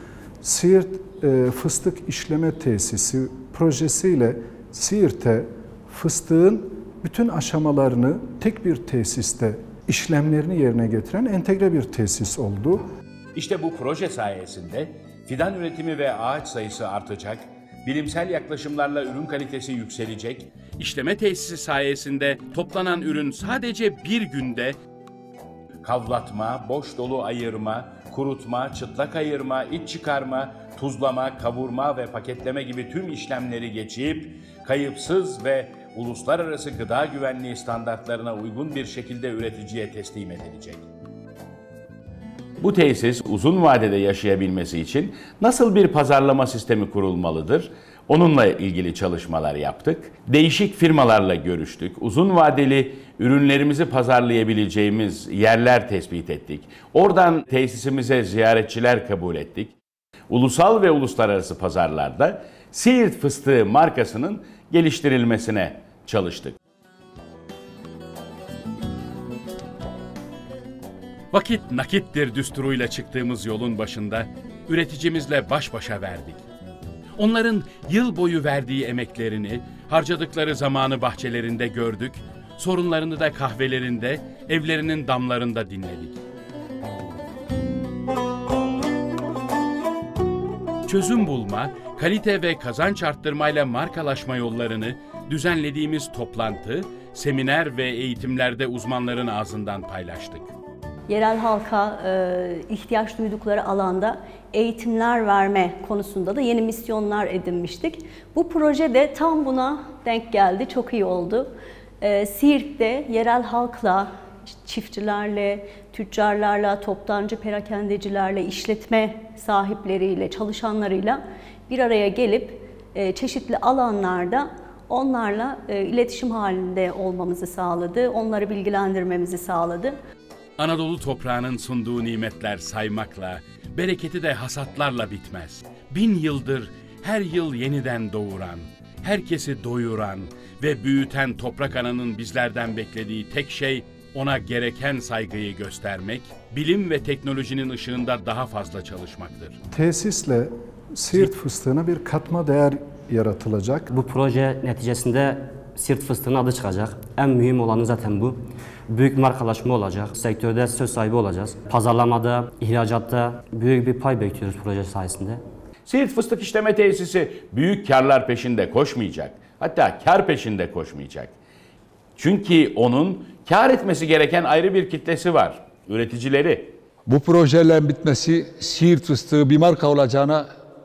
Siirt e, Fıstık İşleme Tesisi projesiyle Siirt'e fıstığın bütün aşamalarını tek bir tesiste işlemlerini yerine getiren entegre bir tesis oldu. İşte bu proje sayesinde fidan üretimi ve ağaç sayısı artacak, bilimsel yaklaşımlarla ürün kalitesi yükselecek, işleme tesisi sayesinde toplanan ürün sadece bir günde kavlatma, boş dolu ayırma, kurutma, çıtlak ayırma, iç çıkarma, tuzlama, kavurma ve paketleme gibi tüm işlemleri geçip kayıpsız ve uluslararası gıda güvenliği standartlarına uygun bir şekilde üreticiye teslim edilecek. Bu tesis uzun vadede yaşayabilmesi için nasıl bir pazarlama sistemi kurulmalıdır? Onunla ilgili çalışmalar yaptık. Değişik firmalarla görüştük. Uzun vadeli ürünlerimizi pazarlayabileceğimiz yerler tespit ettik. Oradan tesisimize ziyaretçiler kabul ettik. Ulusal ve uluslararası pazarlarda Siirt fıstığı markasının geliştirilmesine çalıştık. Vakit nakittir düsturuyla çıktığımız yolun başında üreticimizle baş başa verdik. Onların yıl boyu verdiği emeklerini, harcadıkları zamanı bahçelerinde gördük, sorunlarını da kahvelerinde, evlerinin damlarında dinledik. Çözüm bulma, kalite ve kazanç arttırmayla markalaşma yollarını düzenlediğimiz toplantı, seminer ve eğitimlerde uzmanların ağzından paylaştık. Yerel halka e, ihtiyaç duydukları alanda eğitimler verme konusunda da yeni misyonlar edinmiştik. Bu proje de tam buna denk geldi, çok iyi oldu. E, Siirt'te yerel halkla, çiftçilerle, tüccarlarla, toptancı perakendecilerle, işletme sahipleriyle, çalışanlarıyla bir araya gelip e, çeşitli alanlarda onlarla e, iletişim halinde olmamızı sağladı, onları bilgilendirmemizi sağladı. Anadolu toprağının sunduğu nimetler saymakla, bereketi de hasatlarla bitmez. Bin yıldır her yıl yeniden doğuran, herkesi doyuran ve büyüten toprak ananın bizlerden beklediği tek şey ona gereken saygıyı göstermek, bilim ve teknolojinin ışığında daha fazla çalışmaktır. Tesisle Siirt fıstığına bir katma değer yaratılacak. Bu proje neticesinde Siirt fıstığının adı çıkacak. En mühim olanı zaten bu. Büyük markalaşma olacak. Sektörde söz sahibi olacağız. Pazarlamada, ihracatta büyük bir pay bekliyoruz proje sayesinde. Siirt Fıstık İşleme Tesisi büyük karlar peşinde koşmayacak. Hatta kar peşinde koşmayacak. Çünkü onun kar etmesi gereken ayrı bir kitlesi var. Üreticileri. Bu projelerin bitmesi Siirt fıstığı bir marka olacağına